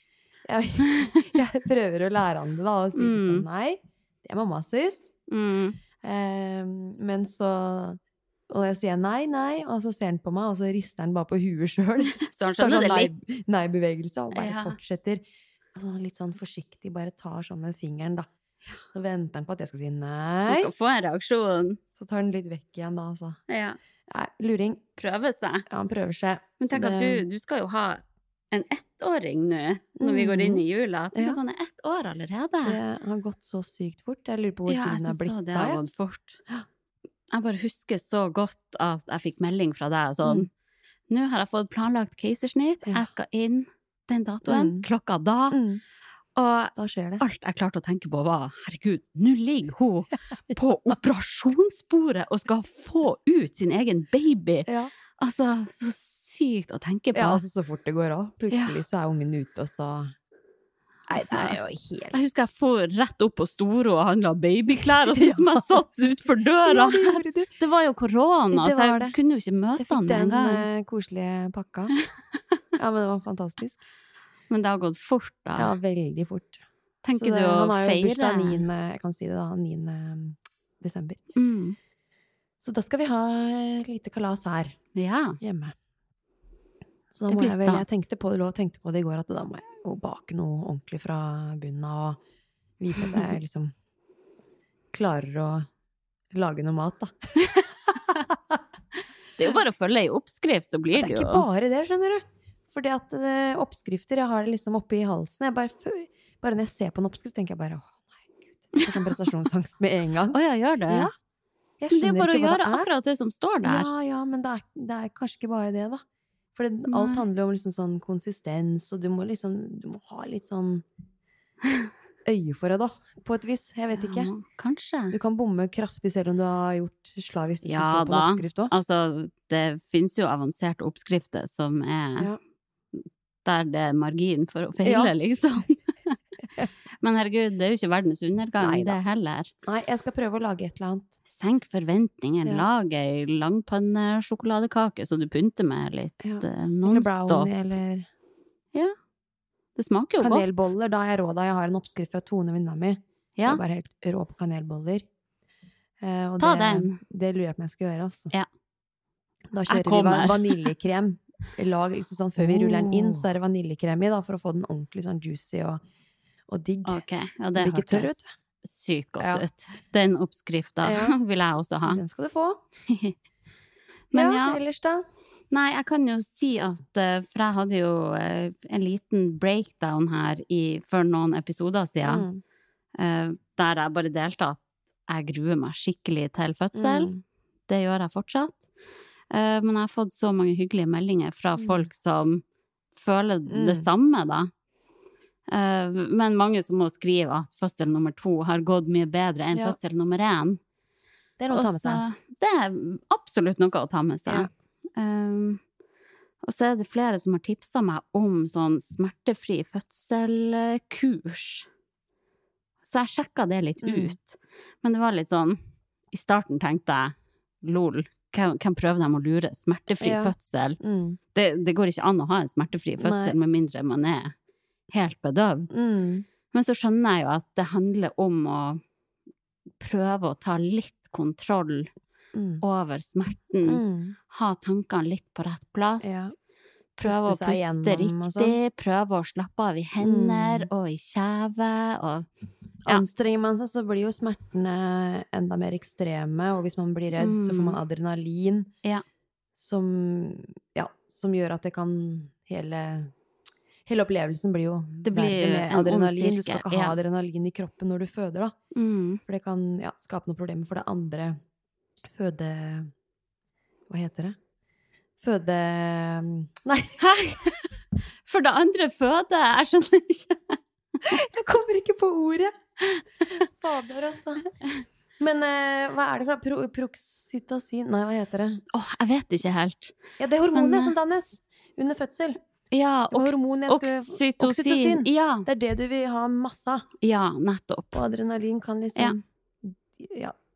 Jeg, jeg prøver å lære han det, da, og si det sånn Mm. nei. Det er mamma sus. Mm. Eh, men så Og jeg sier nei, nei, og så ser han på meg, og så rister han bare på huet sjøl. Så Tar han skjønner sånn det litt. nei- nei-bevegelse og bare Ja. fortsetter. Altså, han er litt sånn forsiktig, bare tar sånn med fingeren, da. Så venter han på at jeg skal si Han nei. skal få en reaksjon. Så tar han litt vekk igjen, da, altså. Ja. Nei, luring. Prøve seg. Ja, han prøver seg. Men Så tenk at det- Mm. du, du skal jo ha en ettåring nå, når vi går inn i jula. Tenk Ja. at han er ett år allerede. Det har gått så sykt fort. Jeg lurer på hvor Ah. Ja, jeg tiden har synes blitt også det da, har jeg. gått fort. Ja. Jeg bare husker så godt at jeg fikk melding fra deg sånn Nå har jeg fått planlagt keisersnitt, Mm. Ja. jeg skal inn den datoen, Mm. klokka da. Mm, Og da skjer det. alt jeg klarte å tenke på, var herregud, nå ligger hun på operasjonsbordet og skal få ut sin egen baby! Ja. Altså, så sykt å tenke på. ja, altså så fort det går òg. Plutselig så er ungen ute, og så Nei, det er jo helt Altså, Jeg husker jeg for rett opp på Storo og handla babyklær, og så som jeg satt utfor døra! Ja, det gjorde du. Det var jo korona, Det så jeg var det. kunne jo ikke Jeg møte fikk han den engang. eh, koselige pakka. Ja, men det var fantastisk. Men det har gått fort, da. Ja, veldig fort. Så Tenker det- du han å har jo feire? bursdag 9. Jeg kan si det da, 9. desember. Mm. Så da skal vi ha et lite kalas her Ja. hjemme. Så da Det må blir jeg vel, jeg stas. tenkte på, lå og tenkte på det i går, at da må jeg jo bake noe ordentlig fra bunnen av og vise at jeg liksom klarer å lage noe mat, da. Det er jo bare å følge ei oppskrift, så blir Det er det ikke jo bare det, skjønner du. Fordi at eh, oppskrifter, jeg har det liksom oppe i halsen. Jeg bare, fø- bare når jeg ser på en oppskrift, tenker jeg bare åh, nei, gud. Jeg får sånn prestasjonsangst med en gang. Å ja, gjør det? Ja, Jeg Men det er skjønner bare å ikke hva gjøre det er. akkurat det som står der. Ja, ja, men det er, det er kanskje ikke bare det, da. For det, alt Nei. handler jo om liksom sånn konsistens, og du må liksom du må ha litt sånn øye for det, da. På et vis. Jeg vet ikke. Ja, kanskje. Du kan bomme kraftig selv om du har gjort slavisk det som Ja, står på en da. oppskrift òg. Altså, det fins jo avanserte oppskrifter som er Ja. der det er margin for å Ja. feile, liksom. Men herregud, det er jo ikke verdens undergang, Nei da. det heller. Nei, jeg skal prøve å lage et eller annet. Senk forventningene, Ja. lag ei langpannesjokoladekake så du pynter med litt Ja. eh, Eller Nonstop. brownie eller Det smaker jo godt. kanelboller. Da er jeg rå, da. Jeg har en oppskrift fra Tone, venninna mi. Det Ja, er bare helt rå på kanelboller. Eh, og ta det- den. Det lurer jeg på om jeg skal gjøre, altså. Ja. Da kjører vi kommer. va- vaniljekrem. Lag liksom sånn, før vi ruller den inn, Oh. så er det vaniljekrem i, da, for å få den ordentlig sånn juicy og, og digg. Ok, ja, det Den blir ikke tørr, hørtes sykt godt Ja. ut. Den oppskrifta Ja. vil jeg også ha. Den skal du få. Men ja, ja, ellers da? nei, jeg kan jo si at eh, For jeg hadde jo eh, en liten breakdown her i, for noen episoder siden, Mm, eh, der jeg bare delte at jeg gruer meg skikkelig til fødsel. mm. Det gjør jeg fortsatt. Eh, Men jeg har fått så mange hyggelige meldinger fra Mm. folk som føler Mm. det samme, da. Eh, Men mange som må skrive at fødsel nummer to har gått mye bedre enn Ja. fødsel nummer én. Det er noe å ta med seg. Og så- Det er absolutt noe å ta med seg. Ja. Um, og så er det flere som har tipsa meg om sånn smertefri fødselkurs. Så jeg sjekka det litt Mm. ut. Men det var litt sånn I starten tenkte jeg lol, hvem hvem prøver de å lure? Smertefri Ja. fødsel? Mm. Det, det går ikke an å ha en smertefri fødsel med mindre man er helt bedøvd. Mm. Men så skjønner jeg jo at det handler om å prøve å ta litt kontroll Mm. over smerten. Mm. Ha tankene litt på rett plass. Ja. Prøve å Puste seg puste gjennom og sånn. riktig. Prøve å slappe av i hender Mm. og i kjeve. Og Ja. Anstrenger man seg, så blir jo smertene enda mer ekstreme, og hvis man blir redd, så får Mm. man adrenalin Ja. som, ja, som gjør at det kan hele, hele opplevelsen blir jo Det blir verre med en ond adrenalin. Du skal sirkel, ikke ha ja. adrenalin i kroppen når du føder, da. mm, For det kan ja, skape noen problemer for det andre føde... Hva heter det? Føde... Nei, Hæ? For det andre føde? Jeg skjønner ikke. jeg kommer ikke på ordet! Fader, altså. Men eh, hva er det for pro proxytocin? Nei, hva heter det? Åh, jeg vet ikke helt. Ja, det er hormonet Men, eh, som dannes under fødsel. Ja, Det var oks hormon jeg skulle- oksytocin. oksytocin. Ja, Det er det du vil ha masse av. ja, nettopp. Og adrenalin kan liksom ja.